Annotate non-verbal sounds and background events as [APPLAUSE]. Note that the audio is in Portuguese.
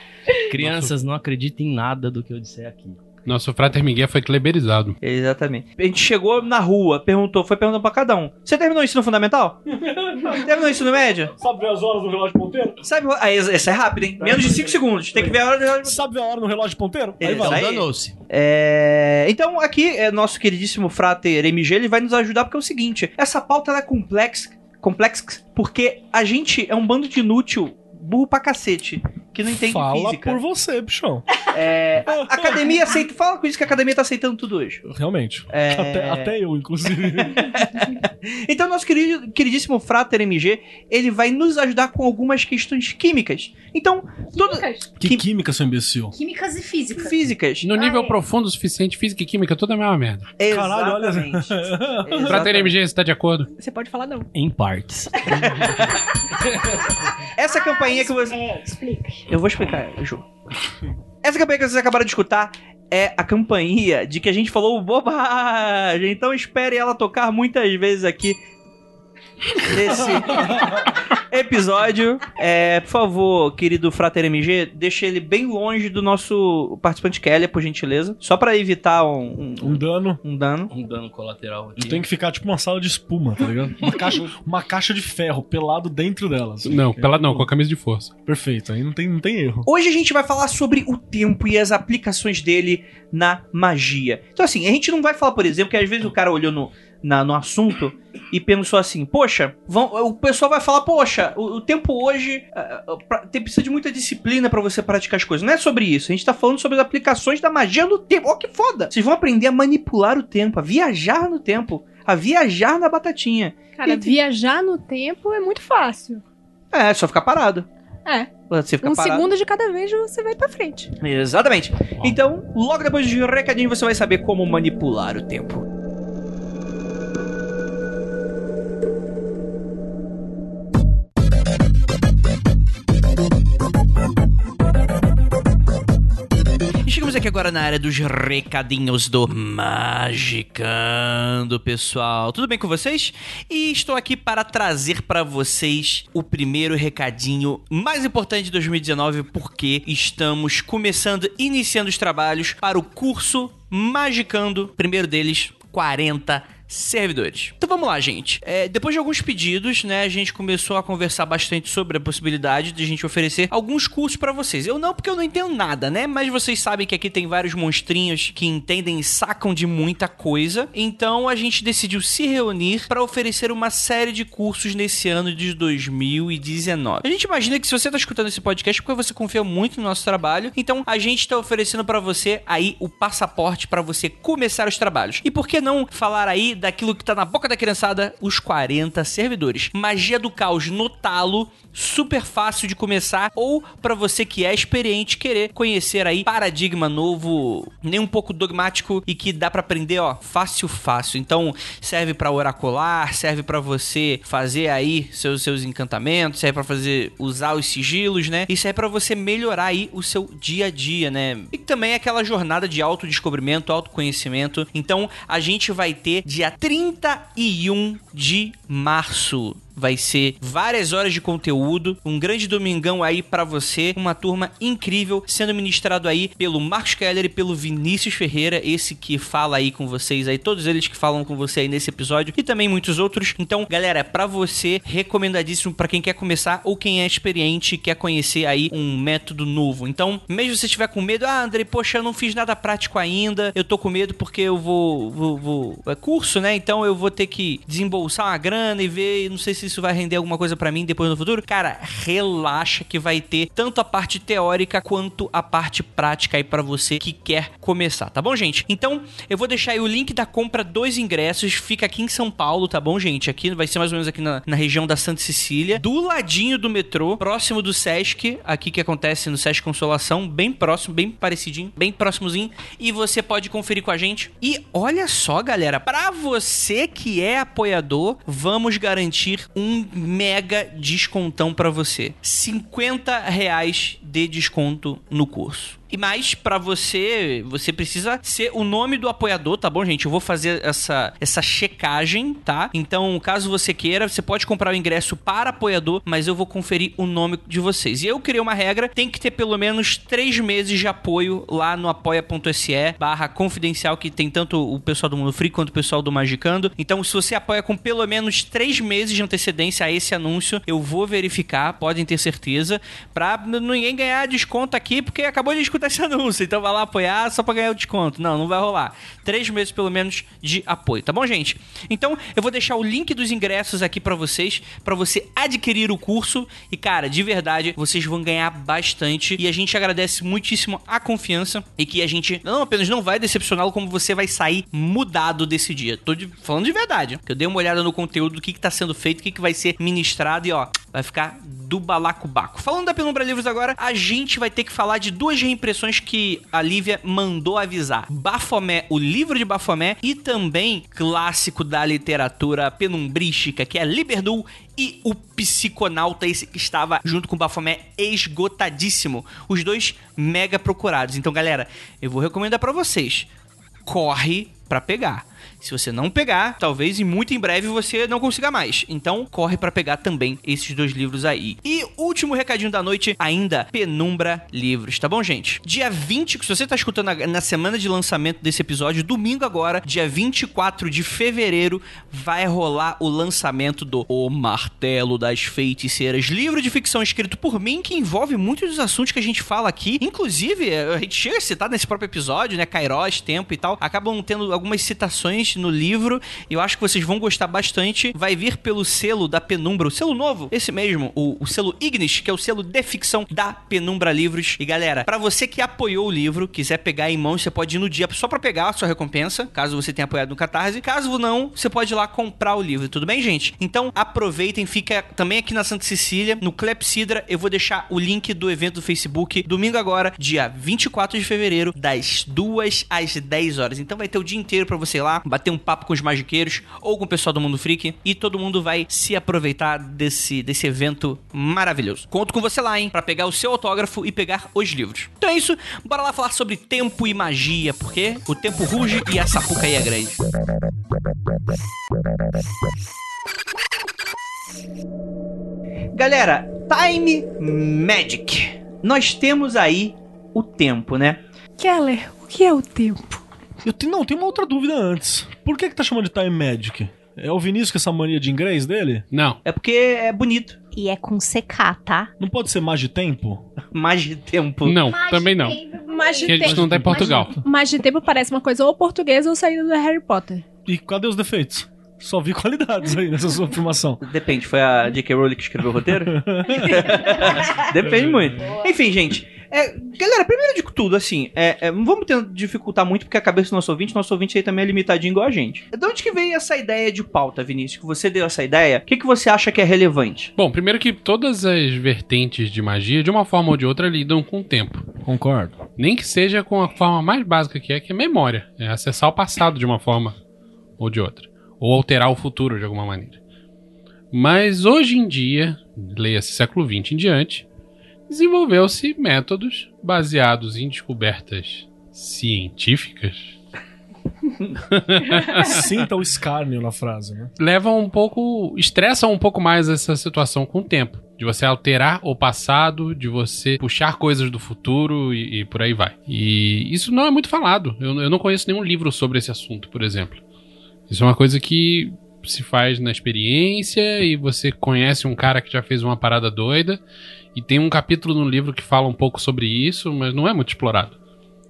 Crianças, não acreditem em nada do que eu disser aqui. Nosso frater Miguel foi cleberizado. Exatamente. A gente chegou na rua, perguntou, foi perguntando pra cada um. Você terminou o ensino fundamental? terminou o ensino médio? [LAUGHS] Sabe ver as horas no relógio ponteiro? Sabe. Ah, essa essa é rápida, hein? Menos de 5 segundos. Tem que ver a hora do relógio. Sabe ver a hora no relógio ponteiro? Aí vai. Então, Aí. danou-se. É, Então, aqui, é nosso queridíssimo frater MG, ele vai nos ajudar porque é o seguinte: essa pauta ela é complexa, complexa porque a gente é um bando de inútil, burro pra cacete, que não entende Fala física. por [LAUGHS] você, bichão. É, a a academia aceita. Fala com isso que a academia tá aceitando tudo hoje. Realmente. É. Até, até eu, inclusive. Então, nosso querido, queridíssimo Frater MG, ele vai nos ajudar com algumas questões químicas. Então, todas que química, seu imbecil. Químicas e física. físicas. No nível é. profundo o suficiente, física e química, toda é a mesma merda. Caralho, olha. [LAUGHS] Exatamente. Frater MG, você tá de acordo? Você pode falar não. Em partes. Essa campainha que você. É, explica. Eu vou explicar, Ju. [LAUGHS] Essa campainha que vocês acabaram de escutar é a campainha de que a gente falou bobagem. Então espere ela tocar muitas vezes aqui [LAUGHS] nesse episódio. É, por favor, querido Frater MG, deixe ele bem longe do nosso participante Kelly, por gentileza. Só pra evitar um, um- Um dano. um dano. Um dano colateral Eu aqui. tenho que ficar tipo uma sala de espuma, tá ligado? Uma caixa, uma caixa de ferro pelado dentro dela. assim. Não, pela não, com a camisa de força. Perfeito, aí não tem, não tem erro. Hoje a gente vai falar sobre o tempo e as aplicações dele na magia. Então, assim, a gente não vai falar, por exemplo, que às vezes o cara olhou no, na- no assunto e pensou assim: poxa, vão- o pessoal vai falar, poxa, o, o tempo hoje ah, ah, pra- tem, precisa de muita disciplina pra você praticar as coisas. Não é sobre isso. A gente tá falando sobre as aplicações da magia no tempo. Ó, que foda! Vocês vão aprender a manipular o tempo, a viajar no tempo, a viajar na batatinha. Cara, Entendi. viajar no tempo é muito fácil. É, é só ficar parado. É. Você fica um parado. segundo de cada vez você vai pra frente. Exatamente. Então, logo depois de recadinho, você vai saber como manipular o tempo. E Chegamos aqui agora na área dos recadinhos do Magicando, pessoal. Tudo bem com vocês? E estou aqui para trazer para vocês o primeiro recadinho mais importante de 2019, porque estamos começando, iniciando os trabalhos para o curso Magicando, primeiro deles, 40 servidores. Então vamos lá, gente. É, depois de alguns pedidos, né, a gente começou a conversar bastante sobre a possibilidade de a gente oferecer alguns cursos pra vocês. Eu não, porque eu não entendo nada, né? Mas vocês sabem que aqui tem vários monstrinhos que entendem e sacam de muita coisa. Então a gente decidiu se reunir pra oferecer uma série de cursos nesse ano de 2019. A gente imagina que se você tá escutando esse podcast é porque você confia muito no nosso trabalho, então a gente tá oferecendo pra você aí o passaporte pra você começar os trabalhos. E por que não falar aí daquilo que tá na boca da criançada, os 40 servidores. Magia do caos no talo, super fácil de começar ou pra você que é experiente querer conhecer aí paradigma novo, nem um pouco dogmático e que dá pra aprender, ó, fácil fácil. Então, serve pra oracular, serve pra você fazer aí seus seus encantamentos, serve pra fazer usar os sigilos, né? Isso é pra você melhorar aí o seu dia a dia, né? E também aquela jornada de autodescobrimento, autoconhecimento. Então, a gente vai ter dia 31 de março. Vai ser várias horas de conteúdo, um grande domingão aí pra você, uma turma incrível sendo ministrado aí pelo Marcos Keller e pelo Vinícius Ferreira, esse que fala aí com vocês aí, todos eles que falam com você aí nesse episódio e também muitos outros. Então, galera, é pra você, recomendadíssimo pra quem quer começar ou quem é experiente e quer conhecer aí um método novo. Então, mesmo se você estiver com medo, ah, André, poxa, eu não fiz nada prático ainda, eu tô com medo porque eu vou, vou, vou- é curso, né? Então eu vou ter que desembolsar uma grana e ver, e não sei se isso vai render alguma coisa pra mim depois no futuro. Cara, relaxa que vai ter tanto a parte teórica quanto a parte prática aí pra você que quer começar, tá bom, gente? Então, eu vou deixar aí o link da compra dos ingressos, fica aqui em São Paulo, tá bom, gente? Aqui vai ser mais ou menos aqui na, na região da Santa Cecília, do ladinho do metrô, próximo do Sesc, aqui que acontece no Sesc Consolação, bem próximo, bem parecidinho, bem próximozinho, e você pode conferir com a gente. E olha só, galera, pra você que é apoiador, vamos garantir um mega descontão pra você. 50 reais de desconto no curso. E mais pra você, você precisa ser o nome do apoiador, tá bom, gente? Eu vou fazer essa, essa checagem, tá? Então, caso você queira, você pode comprar o ingresso para apoiador, mas eu vou conferir o nome de vocês. E eu criei uma regra, tem que ter pelo menos três meses de apoio lá no apoia.se barra confidencial, que tem tanto o pessoal do Mundo Free quanto o pessoal do Magicando. Então, se você apoia com pelo menos três meses de antecedência a esse anúncio, eu vou verificar, podem ter certeza, pra ninguém ganhar desconto aqui, porque acabou de escutar esse [LAUGHS] anúncio. Então vai lá apoiar só pra ganhar o desconto. Não, não vai rolar. Três meses pelo menos de apoio, tá bom, gente? Então eu vou deixar o link dos ingressos aqui pra vocês, pra você adquirir o curso. E cara, de verdade, vocês vão ganhar bastante. E a gente agradece muitíssimo a confiança e que a gente não apenas não vai decepcioná-lo, como você vai sair mudado desse dia. Tô de- falando de verdade, que eu dei uma olhada no conteúdo, do que, que tá sendo feito, o que, que vai ser ministrado e ó, vai ficar do balacobaco. Falando da Penumbra Livros agora, a gente vai ter que falar de duas reimpressões que a Lívia mandou avisar. Bafomé, o livro de Bafomé e também clássico da literatura penumbrística, que é Liberdul e o Psiconauta, esse que estava junto com o Bafomé esgotadíssimo. Os dois mega procurados. Então, galera, eu vou recomendar pra vocês. Corre pra pegar. Se você não pegar, talvez e muito em breve você não consiga mais. Então corre pra pegar também esses dois livros aí. E último recadinho da noite, ainda Penumbra Livros, tá bom, gente? Dia 20, que se você tá escutando na- na semana de lançamento desse episódio, domingo agora, dia 24 de fevereiro, vai rolar o lançamento do O Martelo das Feiticeiras, livro de ficção escrito por mim que envolve muitos dos assuntos que a gente fala aqui. eh, Inclusive, a gente chega a citar nesse próprio episódio, né, Kairos, tempo e tal, acabam tendo algumas citações existe no livro. E eu acho que vocês vão gostar bastante. Vai vir pelo selo da Penumbra, o selo novo, esse mesmo, o, o selo Ignis, que é o selo de ficção da Penumbra Livros. E galera, pra você que apoiou o livro, quiser pegar em mãos, você pode ir no dia só pra pegar a sua recompensa, caso você tenha apoiado no Catarse. Caso não, você pode ir lá comprar o livro, tudo bem, gente? Então aproveitem, fica também aqui na Santa Cecília, no Clepsidra. Eu vou deixar o link do evento do Facebook domingo agora, dia 24 de fevereiro, das 2 às 10 horas. Então vai ter o dia inteiro pra você ir lá, bater um papo com os magiqueiros ou com o pessoal do Mundo Freak e todo mundo vai se aproveitar desse, desse evento maravilhoso. Conto com você lá, hein, Pra pegar o seu autógrafo e pegar os livros. Então é isso, bora lá falar sobre tempo e magia, porque o tempo ruge e a sapuca aí é grande. Galera, Time Magic. Nós temos aí o tempo, né? Keller, o que é o tempo? Eu tenho, não, tem uma outra dúvida antes. Por que que tá chamando de Time Magic? É o Vinícius com essa mania de inglês dele? Não. É porque é bonito. [LAUGHS] E é com CK, tá? Não pode ser Magitempo? Mais de tempo. Não, também não. Mais de Porque a gente tempo. não tá em Portugal. Mais de tempo parece uma coisa ou portuguesa ou saída do Harry Potter. E cadê os defeitos? Só vi [LAUGHS] qualidades aí nessa sua afirmação. Depende, foi a J.K. Rowling que escreveu o roteiro? Depende muito. Enfim, gente. é, galera, primeiro de tudo, assim, é, é, não vamos tentar dificultar muito, porque a cabeça do nosso ouvinte, nosso ouvinte aí também é limitadinho igual a gente. De onde que veio essa ideia de pauta, Vinícius? Que você deu essa ideia? O que, que você acha que é relevante? Bom, primeiro que todas as vertentes de magia, de uma forma ou de outra, lidam com o tempo. Concordo. Nem que seja com a forma mais básica que é, que é memória. É acessar o passado de uma forma ou de outra. Ou alterar o futuro de alguma maneira. Mas hoje em dia, leia-se século XX em diante, desenvolveu-se métodos baseados em descobertas científicas. Sinta o escárnio na frase, né? levam um pouco, estressam um pouco mais essa situação com o tempo. De você alterar o passado, de você puxar coisas do futuro e, e por aí vai. E isso não é muito falado. Eu, eu não conheço nenhum livro sobre esse assunto, por exemplo. Isso é uma coisa que se faz na experiência e você conhece um cara que já fez uma parada doida. E tem um capítulo no livro que fala um pouco sobre isso, mas não é muito explorado.